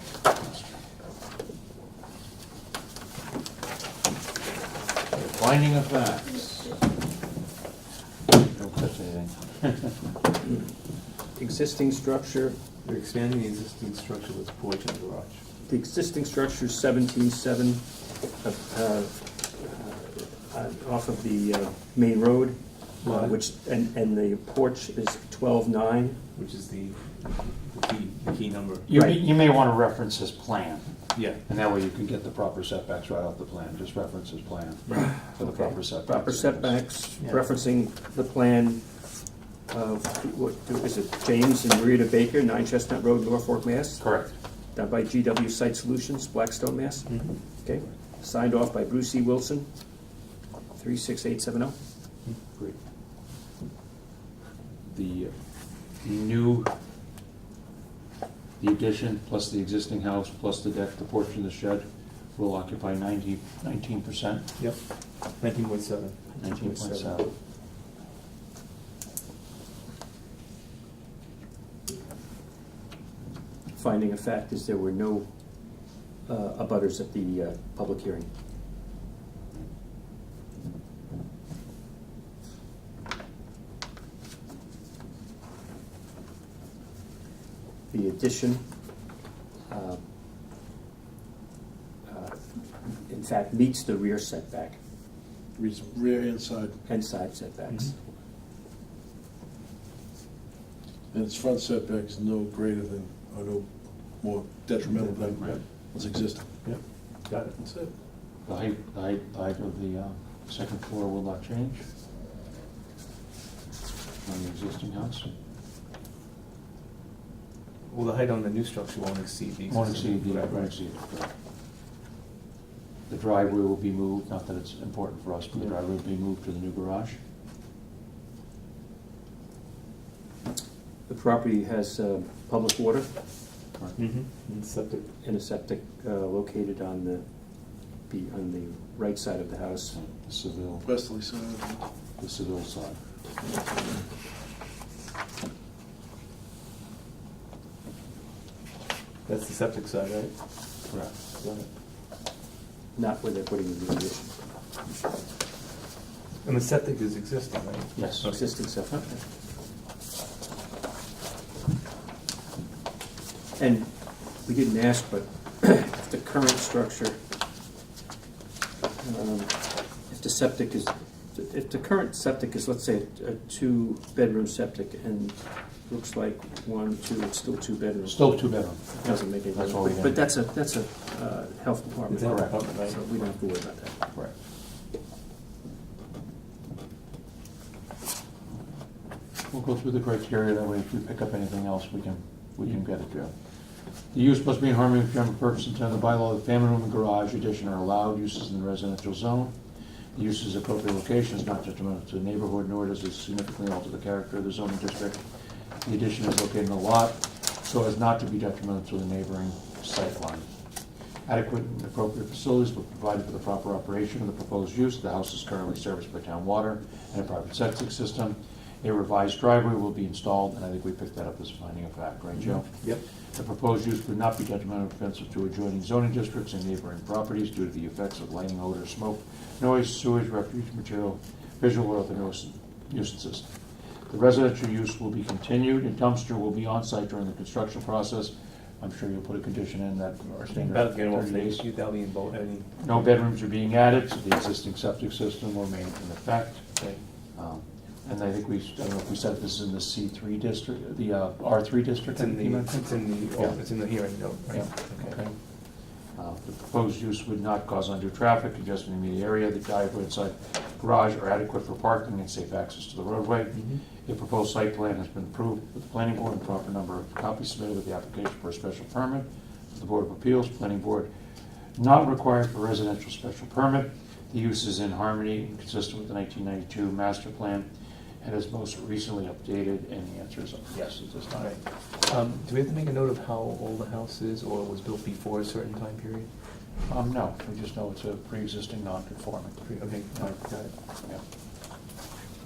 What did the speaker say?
Finding of facts. Don't touch anything. Existing structure, They're expanding the existing structure with porch and garage. the existing structure is seventeen seven off of the uh, main road, uh, Right. which, and, and the porch is twelve nine. Which is the, the key, the key number. You, may- Right. you may wanna reference his plan, Yeah. and that way you can get the proper setbacks right off the plan, just reference his plan for the proper setbacks. Proper setbacks, Yeah. referencing the plan of, what, is it James and Rita Baker, Nine Chestnut Road, Norfolk, Mass? Correct. Done by GW Site Solutions, Blackstone, Mass. Mm-hmm. Okay, signed off by Bruce E. Wilson, three six eight seven oh. Great. The new, the addition, plus the existing house, plus the deck, the porch and the shed will occupy ninety, nineteen percent, Yep. Nineteen point seven. nineteen point seven. Finding of fact is there were no uh, abutters at the uh, public hearing. The addition, uh, uh, in fact, meets the rear setback Rear- Rear and side, and side setbacks. and its front setback is no greater than, or no more detrimental Right. than what's existing. Yep. Got it. That's it. The height, the height, the height of the uh, second floor will not change on the existing house. Well, the height on the new structure won't exceed the existing. Won't exceed, the- won't exceed. The driveway will be moved, not that it's important for us, but the driveway will be moved to the new garage. The property has uh, public water Mm-hmm. And septic. and a septic uh, located on the, be- on the right side of the house. The civil, Westerly side. the civil side. That's the septic side, right? Correct. Got it. Not where they're putting the new addition, And the septic is existing, right? Yes. existing septic. And we didn't ask, but if the current structure, um, if the septic is, if the current septic is, let's say, a two-bedroom septic and looks like one, two, it's still two bedrooms. Still two bedroom. Doesn't make any That's difference. all we But- need. But that's a, that's a uh, health department. It's in the apartment, So right? we don't have to worry about that. Correct. We'll go through the criteria, that way if we pick up anything else, we can, we can get it, Joe. The use must be in harmony with general purpose and intent of the bylaw, the family room and garage addition are allowed uses in the residential zone. The use is appropriate location is not detrimental to the neighborhood, nor does it significantly alter the character of the zoning district. The addition is located in the lot, so as not to be detrimental to the neighboring sight line. Adequate and appropriate facilities were provided for the proper operation of the proposed use. The house is currently serviced by town water and a private septic system. A revised driveway will be installed, and I think we picked that up as a finding of fact, right, Joe? Yep. The proposed use would not be detrimental or offensive to adjoining zoning districts and neighboring properties due to the effects of lighting, odor, smoke, noise, sewage, refuse material, visual or other nuisance- nuisances. The residential use will be continued, and dumpster will be on-site during the construction process. I'm sure you'll put a condition in that our standard That'll get off 30 the days. issue, that'll be in both, I mean, No bedrooms are being added, so the existing septic system will remain in effect. right. Um, And I think we, I don't know if we said this is in the C3 district, the uh, R3 district? It's in you the, meant? it's in the, Yeah. oh, it's in the hearing note, right? Yeah, okay. Uh, The proposed use would not cause undue traffic, congestion in the immediate area, the driveway and side garage are adequate for parking and safe access to the roadway. The proposed site plan has been approved with the planning board and proper number of copies submitted with the application for a special permit to the Board of Appeals, planning board not required for residential special permit. The use is in harmony and consistent with the 1992 master plan and is most recently updated, and the answer is yes at this time. Right. Um, do we have to make a note of how old the house is, or was built before a certain time period? Um, no, we just know it's a pre-existing non-conforming. Pre- Okay, all right, got it. Yeah.